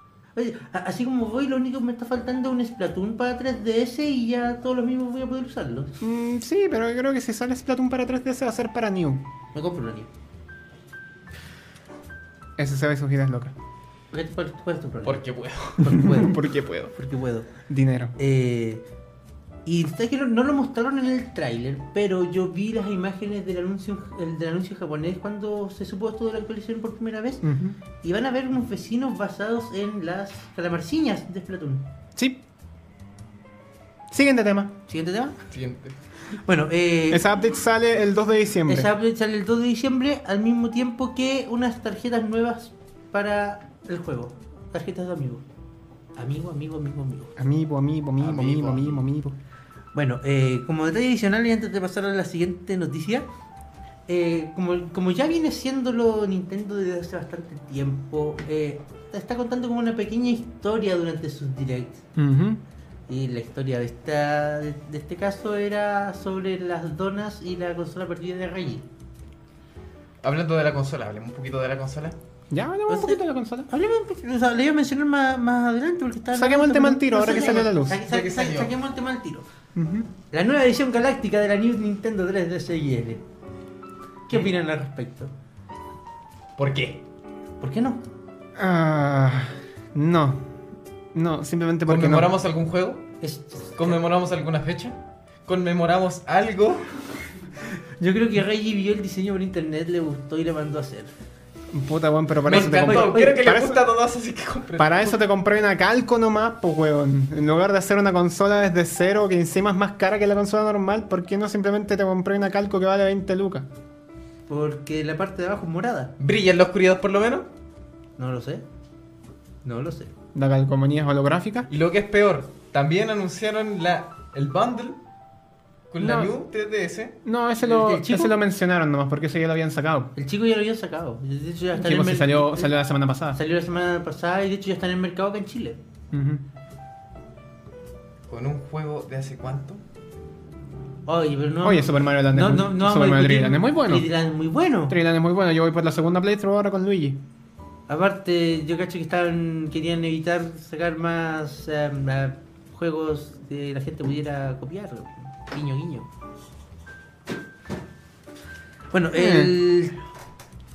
Oye, a- así como voy, lo único que me está faltando es un Splatoon para 3DS y ya todos los mismos voy a poder usarlos. Mm, sí, pero yo creo que si sale Splatoon para 3D se va a hacer para New. Me compro una niña. Ese se ve sus ideas locas. ¿Cuál cuál- cuál es tu problema? Porque puedo. Porque puedo. ¿Por qué puedo? Porque puedo. Dinero. Eh, y sabes que no, no lo mostraron en el tráiler, pero yo vi las imágenes del anuncio, el del anuncio japonés cuando se supo esto de la actualización por primera vez. Ujú. Y van a ver unos vecinos basados en las calamarciñas de Splatoon. Sí. Siguiente tema. ¿Siguiente tema? Siguiente. Bueno, eh, Esa update sale el 2 de diciembre. Esa update sale el 2 de diciembre al mismo tiempo que unas tarjetas nuevas para el juego. Tarjetas de amigo. Amigo, amigo, amigo, amigo. Amigo, amigo, amigo, amigo, Amigo. amigo, amigo. Bueno, eh, como detalle adicional y antes de pasar a la siguiente noticia, eh, como, como ya viene siéndolo Nintendo desde hace bastante tiempo, eh, te está contando como una pequeña historia durante sus directs. Ujú. Y la historia de, esta, de, de este caso era sobre las donas y la consola perdida de Reggie. Hablando de la consola, hablemos un poquito de la consola. Ya, hablamos O un sea- poquito de la consola. Hablemos, un poquito- o sea, le iba a mencionar más, más adelante porque estaba... Saquemos el tema al tiro, No, ahora que saquemos- salió a la luz. saque- Ya saque- que salió. saquemos el tema al tiro. Ujú. La nueva edición galáctica de la New Nintendo 3 DSiL. ¿Qué opinan al respecto? ¿Por qué? ¿Por qué no? Ah, no. No, simplemente porque no. ¿Conmemoramos algún juego? Es- ¿Conmemoramos alguna fecha? ¿Conmemoramos algo? yo creo que Reggie vio el diseño por internet, le gustó y le mandó a hacer. Puta, weón, pero para eso te encantó. compré. Oye, Creo que para le eso- gusta a todos, así que compré. Para eso te compré una calco nomás, pues weón. En lugar de hacer una consola desde cero, que encima es más cara que la consola normal, ¿por qué no simplemente te compré una calco que vale 20 lucas? Porque la parte de abajo es morada. ¿Brilla en la oscuridad por lo menos? No lo sé. No lo sé. La calcomanía es holográfica. Y lo que es peor, también anunciaron la, el bundle con la No. New 3DS. No, ese ¿El lo, del chico? ese lo mencionaron nomás, porque ese ya lo habían sacado. El chico ya lo había sacado. De hecho, ya está Sí, en el pues, sí, mer- eh, salió, salió la semana pasada. salió la semana pasada y de hecho ya está en el mercado acá en Chile. Ujú. Con un juego de hace cuánto? Oye, pero no. Oye, Super Mario Land es no, muy- no, no Super vamos a Mario discutir- 3D es muy bueno. 3D Land es muy bueno. Triland es muy bueno, yo voy por la segunda playthrough ahora con Luigi. Aparte, yo cacho que estaban querían evitar sacar más em, eh, juegos que la gente pudiera copiar. Guiño, guiño. Bueno, Eh. el.